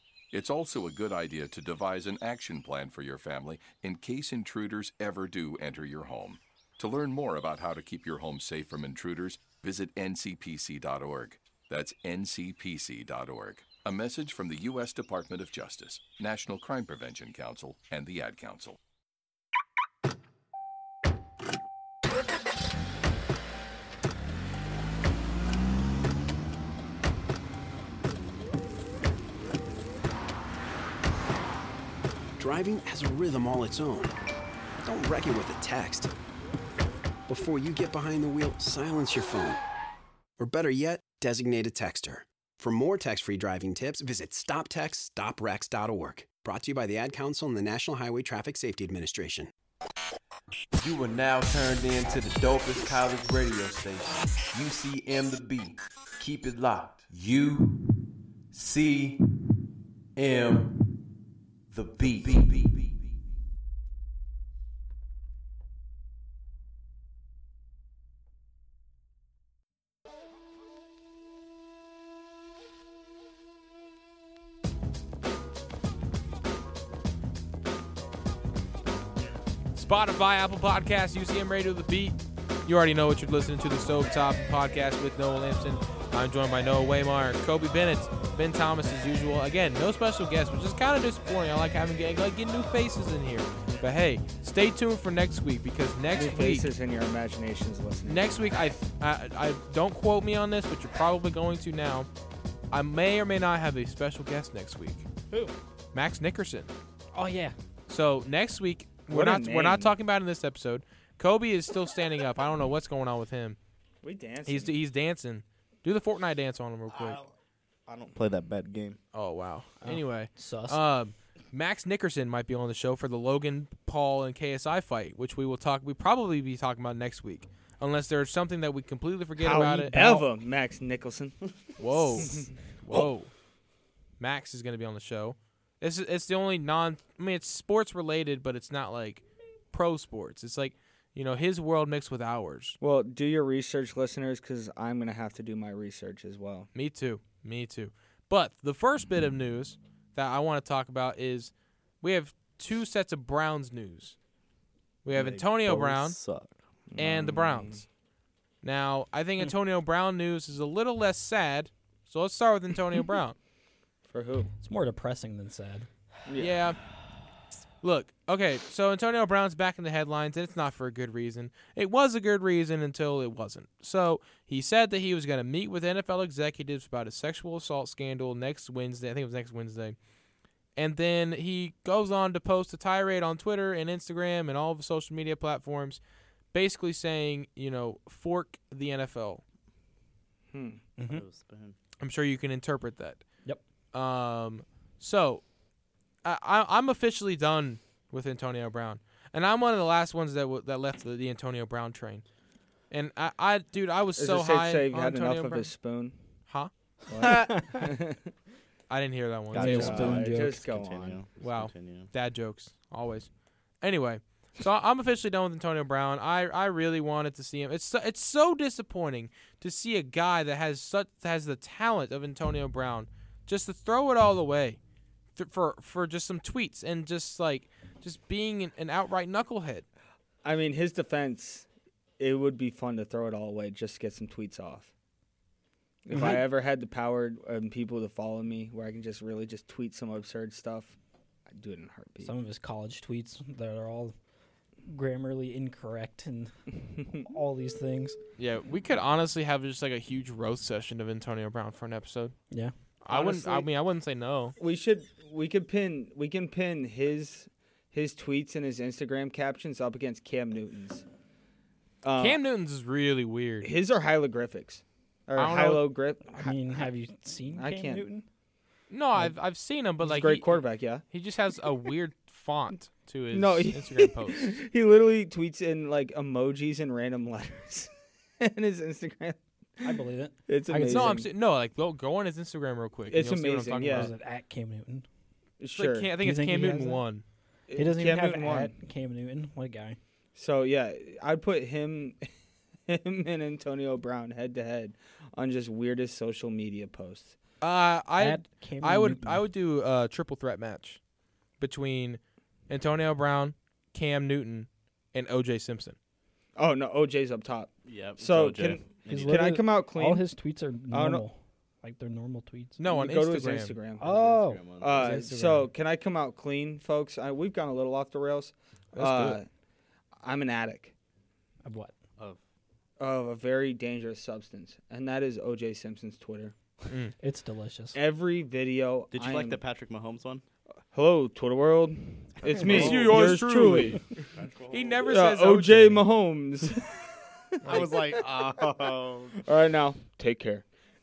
It's also a good idea to devise an action plan for your family in case intruders ever do enter your home. To learn more about how to keep your home safe from intruders, visit ncpc.org. That's ncpc.org. A message from the U.S. Department of Justice, National Crime Prevention Council, and the Ad Council. Driving has a rhythm all its own. Don't wreck it with a text. Before you get behind the wheel, silence your phone. Or better yet, designate a texter. For more text free driving tips, visit stoptextstoprex.org. Brought to you by the Ad Council and the National Highway Traffic Safety Administration. You are now turned into the dopest college radio station, UCM the B. Keep it locked. U C M the B. Spotify, Apple Podcasts, UCM Radio, The Beat. You already know what you're listening to, the Stovetop Podcast with Noah Lampson. I'm joined by Noah Waymeyer, Kobe Bennett, Ben Thomas as usual. Again, no special guest, which is kind of disappointing. I like having I like getting new faces in here. But hey, stay tuned for next week because next Your week, faces and your imaginations listening. next week I, I I don't quote me on this, but you're probably going to now. I may or may not have a special guest next week. Who? Max Nickerson. Oh yeah. So next week we're What a not we're not name. talking about it in this episode. Kobe is still standing up. I don't know what's going on with him. we danced. He's he's dancing. Do the Fortnite dance on him real quick. I don't play that bad game. Oh wow. Anyway, Sus. um, Max Nickerson might be on the show for the Logan Paul and KSI fight, which we will talk. We probably be talking about next week, unless there's something that we completely forget about it. Alva Max Nicholson. Whoa, whoa. Oh. Max is going to be on the show. It's it's the only non. I mean, it's sports related, but it's not like pro sports. It's like you know his world mixed with ours. well, do your research, listeners, because I'm gonna have to do my research as well. Me too. Me too. But the first bit of news that I want to talk about is we have two sets of Browns news. We have They Antonio both Brown Suck. and the Browns. Now, I think Antonio Brown news is a little less sad. So let's start with Antonio Brown. For who? It's more depressing than sad. Yeah. Look, okay, so Antonio Brown's back in the headlines, and it's not for a good reason. It was a good reason until it wasn't. So he said that he was going to meet with NFL executives about his sexual assault scandal next Wednesday. I think it was next Wednesday. And then he goes on to post a tirade on Twitter and Instagram and all of the social media platforms, basically saying, you know, fork the NFL. Hmm. I'm sure you can interpret that. Yep. Um, so, I, I, I'm officially done with Antonio Brown, and I'm one of the last ones that w- that left the, the Antonio Brown train. And I, I dude, I was Is so it safe high to say you've on had Antonio enough of Brown. his spoon? Huh? What? I didn't hear that one. Gotcha. Dad, Little spoon Alright, joke. Just go on. Continue. Just Wow. Continue. jokes always. Anyway, so I'm officially done with Antonio Brown. I, I really wanted to see him. It's so, it's so disappointing to see a guy that has such has the talent of Antonio Brown just to throw it all away th- for for just some tweets and just like just being an, an outright knucklehead. I mean, his defense. It would be fun to throw it all away just to get some tweets off. If I ever had the power and people to follow me, where I can just really just tweet some absurd stuff, I'd do it in a heartbeat. Some of his college tweets that are all grammarly incorrect and all these things. Yeah, we could honestly have just like a huge roast session of Antonio Brown for an episode. Yeah. I wouldn't. I Honestly- mean, I wouldn't say no. we should we could pin we can pin his his tweets and his Instagram captions up against Cam Newton's. Uh, Cam Newton's is really weird. his are hieroglyphics or I don't know- hieroglyph. I mean, have you seen I Cam can't- Newton? No, I've I've seen him, but He's like a great he- quarterback, yeah. He just has a weird font to his No, he- Instagram post. He literally tweets in like emojis and random letters in his Instagram. I believe it. It's I can- amazing. No, I'm si- no like go, go on his Instagram real quick. and It's you'll see what I'm amazing, talking yeah. about. Was it at Cam Newton? It's like sure. Cam- I You think it's think Cam he has Newton that? one. He doesn't Cam even have Newton an won. at Cam Newton. What a guy. So yeah, I'd put him, him and Antonio Brown head to head on just weirdest social media posts. Uh, I Add Cameron I would Newton. I would do a triple threat match between Antonio Brown, Cam Newton, and OJ Simpson. Oh no, OJ's up top. Yep. So it's OJ. can- His Can I letter- come out All clean? his tweets are no. normal, like they're normal tweets. No, on You go to Instagram. his Instagram. Oh, Instagram on- Uh, His Instagram. so can I come out clean, folks? I, we've gone a little off the rails. Let's do Uh, I'm an addict of what? of a very dangerous substance, and that is OJ Simpson's Twitter. It's delicious. Every video. Did you I like am- the Patrick Mahomes one? Hello, Twitter world. It's me. It's you, yours truly. He never says OJ. OJ Mahomes. I was like, oh. All right, now take care.